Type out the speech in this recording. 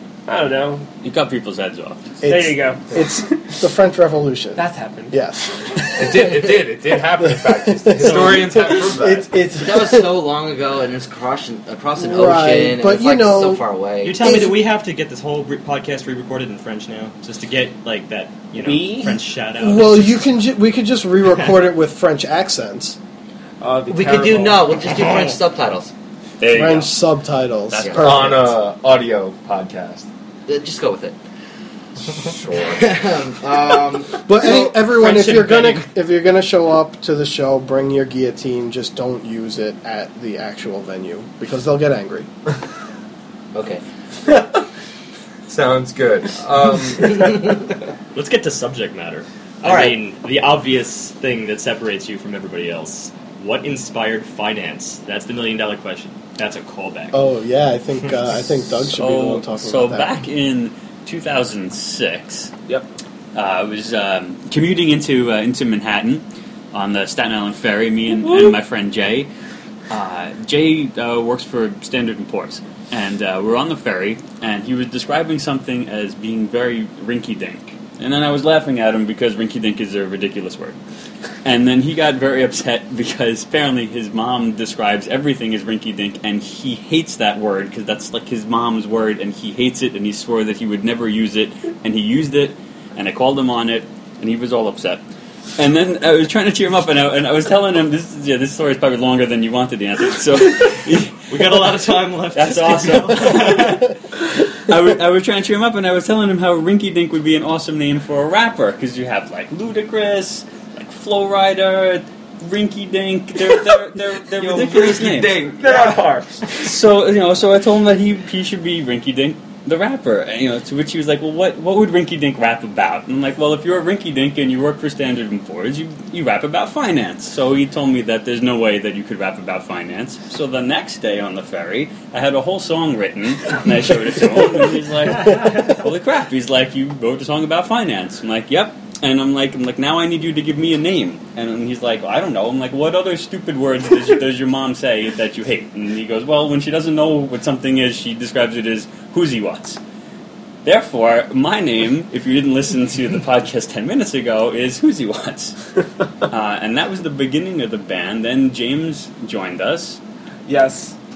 I don't know. You cut people's heads off. It's, there you go. It's the French Revolution. That's happened. yes. It did. It did. It did happen. In fact, historians have proved that. It's it's That was so long ago, and it's across an, across an Right, ocean, and but it's you like know- so far away. You're telling me If- that we have to get this whole re- podcast re-recorded in French now, just to get like that, you know, We? French shout out. well, you can ju- we could just re-record it with French accents, Uh, it'd we be could do terrible. no. We'll just do French subtitles. There you French go. subtitles. That's Perfect. on a audio podcast. Uh, Just go with it. Sure. um, But So, any, everyone, French if you're gonna embedding. if you're gonna show up to the show, bring your guillotine. Just don't use it at the actual venue because they'll get angry. okay. Sounds good. Um, Let's get to subject matter. I All right. mean, the obvious thing that separates you from everybody else. What inspired finance? That's the million dollar question. That's a callback. Oh yeah, I think uh, I think Doug should be the one So, talking so about that. back in 2006, Yep. uh, I was um, commuting into uh, into Manhattan, on the Staten Island Ferry. Me and, and my friend Jay. Uh, Jay uh, works for Standard and Poor's, and uh, we're on the ferry, and he was describing something as being very rinky-dink, and then I was laughing at him because rinky-dink is a ridiculous word. And then he got very upset because apparently his mom describes everything as rinky dink and he hates that word because that's like his mom's word and he hates it and he swore that he would never use it and he used it and I called him on it and he was all upset. And then I was trying to cheer him up and I, and I was telling him this is- yeah this story is probably longer than you wanted to answer so We got a lot of time left. that's awesome. I was, I was trying to cheer him up, and I was telling him how Rinky Dink would be an awesome name for a rapper because you have like Ludacris, like Flow Rider, Rinky Dink. They're they're they're, they're ridiculous names. They're on par. So you know, so I told him that he he should be Rinky Dink the rapper. And, you know, to which he was like, "Well, what what would Rinky Dink rap about?" And I'm like, "Well, if you're a Rinky Dink and you work for Standard and Poor's, you you rap about finance." So he told me that there's no way that you could rap about finance. So the next day on the ferry, I had a whole song written and I showed it to him, and he's like, "Holy crap!" He's like, "You wrote a song about finance?" I'm like, "Yep." And I'm like, I'm like, now I need you to give me a name. And he's like, I don't know. I'm like, what other stupid words does, does your mom say that you hate? And he goes, well, when she doesn't know what something is, she describes it as who's he what's. Therefore, my name, if you didn't listen to the podcast 10 minutes ago, is who's he what's. Uh, and that was the beginning of the band. Then James joined us. Yes.